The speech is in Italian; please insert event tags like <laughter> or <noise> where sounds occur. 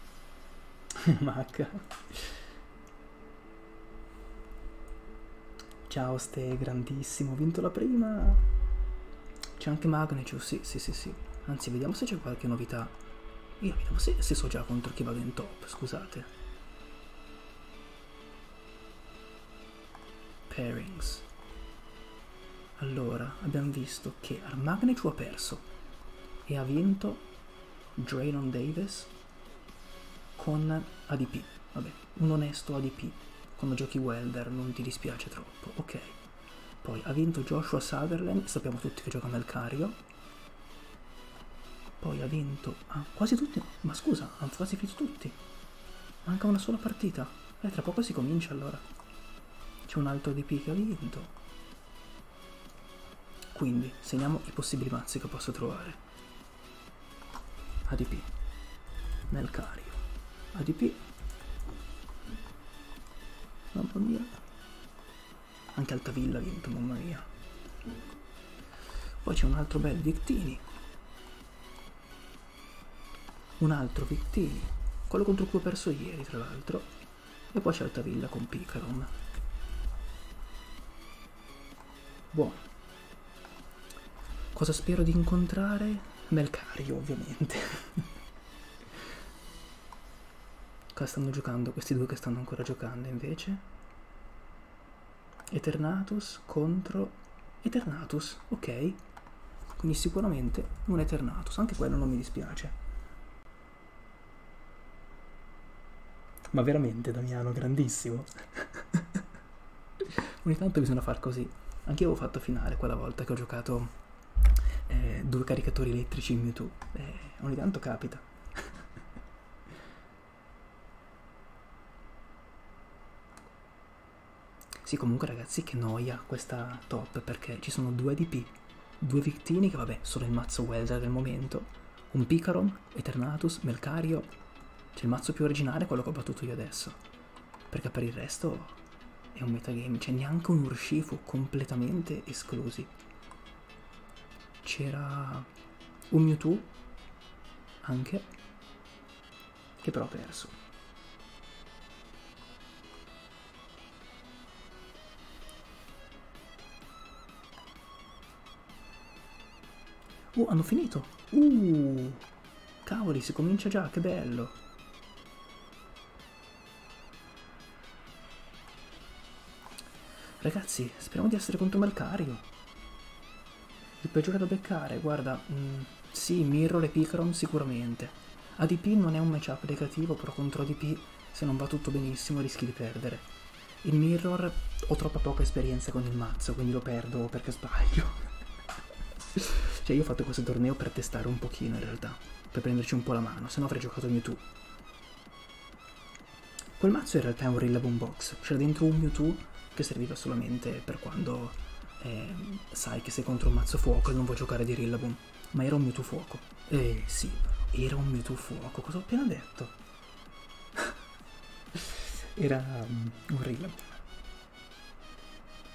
<laughs> Mac. Ciao Ste, grandissimo, ho vinto la prima. C'è anche Magnitude, sì, sì, sì, sì. Anzi, vediamo se c'è qualche novità. Io vediamo se, se so già contro chi vado in top, scusate. Pairings. Allora, abbiamo visto che Armagnechu ha perso e ha vinto Draynon Davis con ADP. Vabbè, un onesto ADP. Quando giochi Welder non ti dispiace troppo. Ok. Poi ha vinto Joshua Sutherland, sappiamo tutti che gioca Melcario. Poi ha vinto... Ah, quasi tutti... Ma scusa, hanno quasi finito tutti. Manca una sola partita. Eh, tra poco si comincia allora. C'è un altro ADP che ha vinto. Quindi, segniamo i possibili mazzi che posso trovare. ADP. Melcario. ADP mamma mia anche Altavilla ha vinto mamma mia poi c'è un altro bel Victini un altro Victini quello contro cui ho perso ieri tra l'altro e poi c'è Altavilla con Picaron buono cosa spero di incontrare Melcario ovviamente <laughs> Cosa stanno giocando questi due che stanno ancora giocando invece? Eternatus contro Eternatus, ok. Quindi sicuramente un Eternatus, anche quello non mi dispiace. Ma veramente Damiano, grandissimo. <laughs> Ogni tanto bisogna far così. Anche io avevo fatto finale quella volta che ho giocato eh, due caricatori elettrici in Mewtwo. Eh, ogni tanto capita. <laughs> Sì, comunque ragazzi che noia questa top perché ci sono due DP, due Victini che vabbè sono il mazzo Welder del momento, un Picaron, Eternatus, Melcario, c'è il mazzo più originale, quello che ho battuto io adesso, perché per il resto è un metagame, c'è neanche un Urshifu completamente esclusi. C'era un Mewtwo anche, che però ho perso. Uh, hanno finito. Uh, cavoli, si comincia già, che bello. Ragazzi, speriamo di essere contro Malcario. Il peggiore da beccare, guarda, mh, mm, sì, Mirror e Picron sicuramente. ADP non è un matchup negativo, però contro ADP se non va tutto benissimo rischi di perdere. Il Mirror ho troppa poca esperienza con il mazzo, quindi lo perdo perché sbaglio. <laughs> cioè io ho fatto questo torneo per testare un pochino in realtà, per prenderci un po' la mano, se no avrei giocato Mewtwo. Quel mazzo in realtà è un Rillaboom Box, c'era dentro un Mewtwo che serviva solamente per quando eh, sai che sei contro un mazzo fuoco e non vuoi giocare di Rillaboom, ma era un Mewtwo fuoco. Eh sì, era un Mewtwo fuoco, cosa ho appena detto? <laughs> era um, un Rillaboom.